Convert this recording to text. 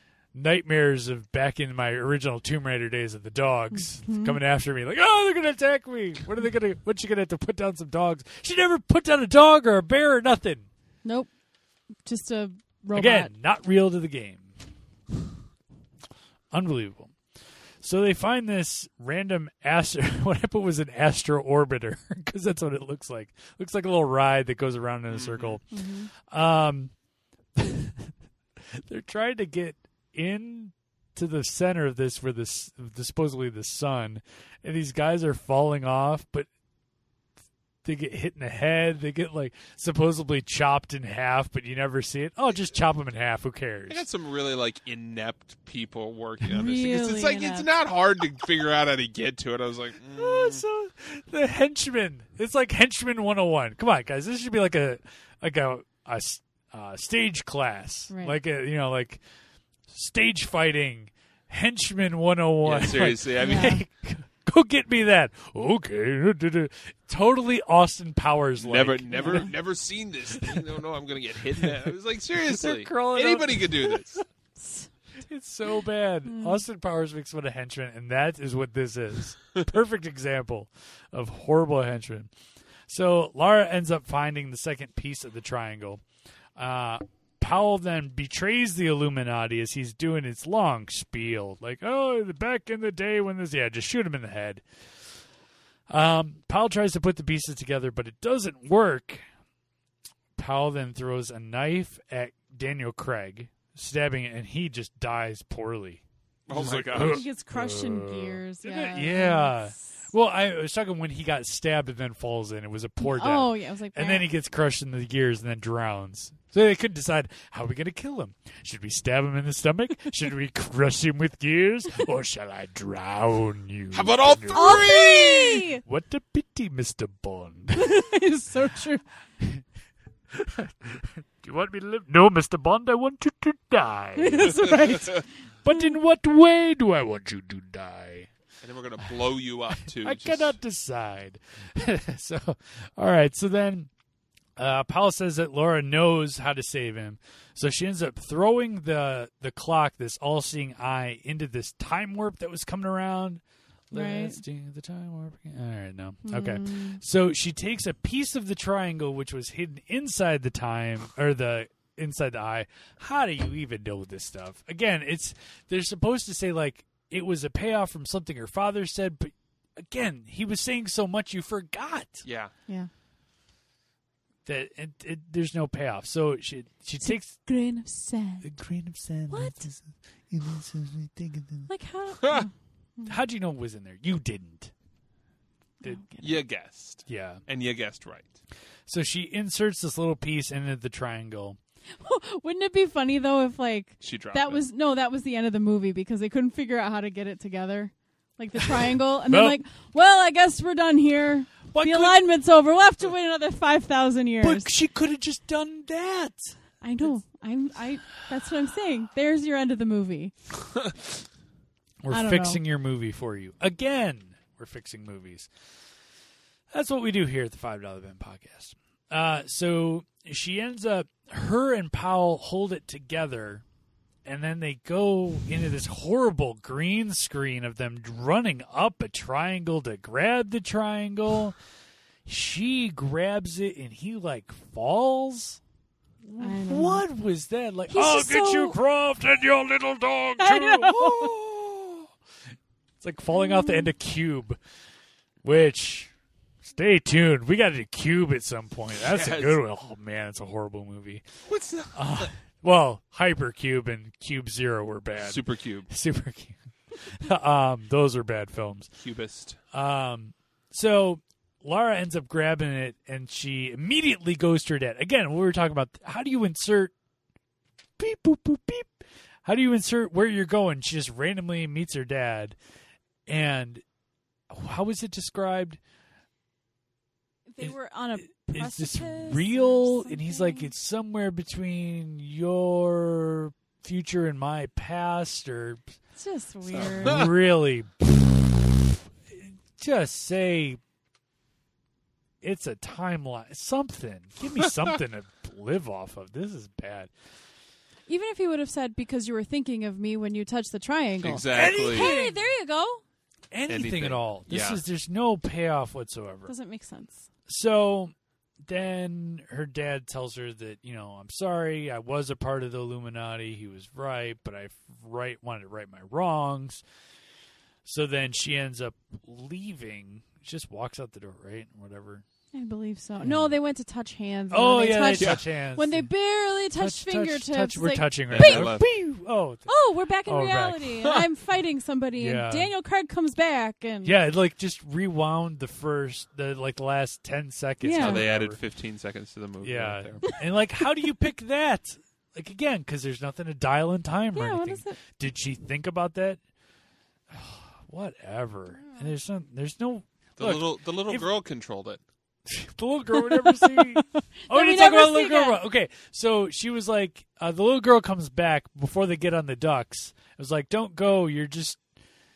nightmares of back in my original Tomb Raider days of the dogs coming after me, like oh they're gonna attack me. What are they gonna? What you gonna have to put down some dogs? She never put down a dog or a bear or nothing. Nope. Just a robot. Again, not real to the game. Unbelievable. So they find this random astro. What I put was an astro orbiter because that's what it looks like. Looks like a little ride that goes around in a circle. Um, they're trying to get in to the center of this for this supposedly the sun, and these guys are falling off, but they get hit in the head. They get like supposedly chopped in half, but you never see it. Oh, just chop them in half. Who cares? I got some really like inept people working on this. thing. It's- Really it's like it's inept. not hard to figure out how to get to it. I was like, Oh, mm, so the henchman. It's like henchman 101. Come on, guys. This should be like a like a, a s- uh, stage class. Right. Like a, you know, like stage fighting henchman 101. yeah, seriously. I mean, Yeah. Like, go get me that. Okay. Totally Austin Powers like. never, never, never seen this. Thing. No, no, I'm gonna get hit. in that. I was like, seriously, crawling anybody could do this. It's so bad. Austin Powers makes fun of henchmen, and that is what this is. Perfect example of horrible henchmen. So Lara ends up finding the second piece of the triangle. Uh, Powell then betrays the Illuminati as he's doing his long spiel, like, "Oh, the- back in the day when this, yeah, just shoot him in the head." Um, Powell tries to put the pieces together, but it doesn't work. Powell then throws a knife at Daniel Craig, stabbing it, and he just dies poorly. Oh Just my like, gosh. "Ugh." He gets crushed in gears. Isn't it? Yeah. Uh, Yeah. Well, I was talking when he got stabbed and then falls in. It was a poor death. Oh yeah, I was like, And then he gets crushed in the gears and then drowns. So they couldn't decide how are we going to kill him. Should we stab him in the stomach? Should we crush him with gears, or shall I drown you? How about all in three? your- all three. What a pity, Mister Bond. it's so true. Do you want me to live? No, Mister Bond. I want you to die. That's right. but in what way do I want you to die? And then we're gonna blow you up too. I Just- cannot decide. so, all right. So then, uh, Powell says that Laura knows how to save him, so she ends up throwing the the clock, this all-seeing eye, into this time warp that was coming around. Right. Let's do the time warp. again. All right, no, Mm, okay. So she takes a piece of the triangle which was hidden inside the time or the inside the eye. How do you even know this stuff? Again, it's they're supposed to say like it was a payoff from something her father said, but again, he was saying so much you forgot Yeah. Yeah. that it, it, there's no payoff. So she she takes Grain of sand. grain of sand. What? Like how? How do you know it was in there? You didn't. Did, You guessed. yeah. And you guessed right. So she inserts this little piece into the triangle. Wouldn't it be funny though if like She dropped that it. was no, that was the end of the movie because they couldn't figure out how to get it together, like the triangle, and Well- then like, well, I guess we're done here. Why the couldn't- alignment's over. We'll have to wait another five thousand years. But she could have just done that. I know. I'm. I. That's what I'm saying. There's your end of the movie. I We're don't fixing your movie for you again. We're fixing movies. That's what we do here at the Five Dollar Bin Podcast. Uh, so she ends up, her and Powell hold it together, and then they go into this horrible green screen of them running up a triangle to grab the triangle. She grabs it, and he like falls. I know. What was that like? He's I'll just get so- you, Croft, and your little dog too. I know. Oh. It's like falling off the end of Cube. Which, stay tuned. We got to do Cube at some point. That's Yes. a good one. Oh man, it's a horrible movie. What's that? Well, Hypercube and Cube Zero were bad. Super cube. Super Cube. um, those are bad films. Cubist. Um, so Lara ends up grabbing it, and she immediately goes to her dad. Again, we were talking about how do you insert beep boop boop beep. How do you insert where you're going? She just randomly meets her dad, and how was it described? They Is- were on a. Is this precipice or real? And he's like, something? it's somewhere between your future and my past, or It's just weird. really just say it's a timeline something give me something to live off of this is bad Even if he would have said, "Because you were thinking of me when you touched the triangle." Exactly. Hey, there you go. anything, Anything. at all this Yeah. is there's no payoff whatsoever Doesn't make sense. so then her dad tells her that you know i'm sorry i was a part of the illuminati he was right but i right wanted to right my wrongs so then she ends up leaving She just walks out the door right whatever I believe so. No, they went to touch hands. and Oh when they yeah, touched, they touch hands. when they barely touched fingertips. touch, touch, we're like, touching right Bing! now. Left. Pew! Oh, th- Oh, we're back in Oh, right. reality. and I'm fighting somebody, Yeah. and Daniel Craig comes back, and yeah. it, Like just rewound the first, the like the last ten seconds. Yeah. How or they added whatever. 15 seconds to the movie. Yeah, right there. and like, how do you pick that? Like again, because there's nothing to dial in time or Yeah, what anything. is it? Did she think about that? Whatever. And there's some. There's no. The Look, little the little if- girl controlled it. the little girl would never see. Oh, That we you talk never about the see little girl. again. Okay, so she was like, uh, the little girl comes back before they get on the ducks. I was like, don't go. You're just,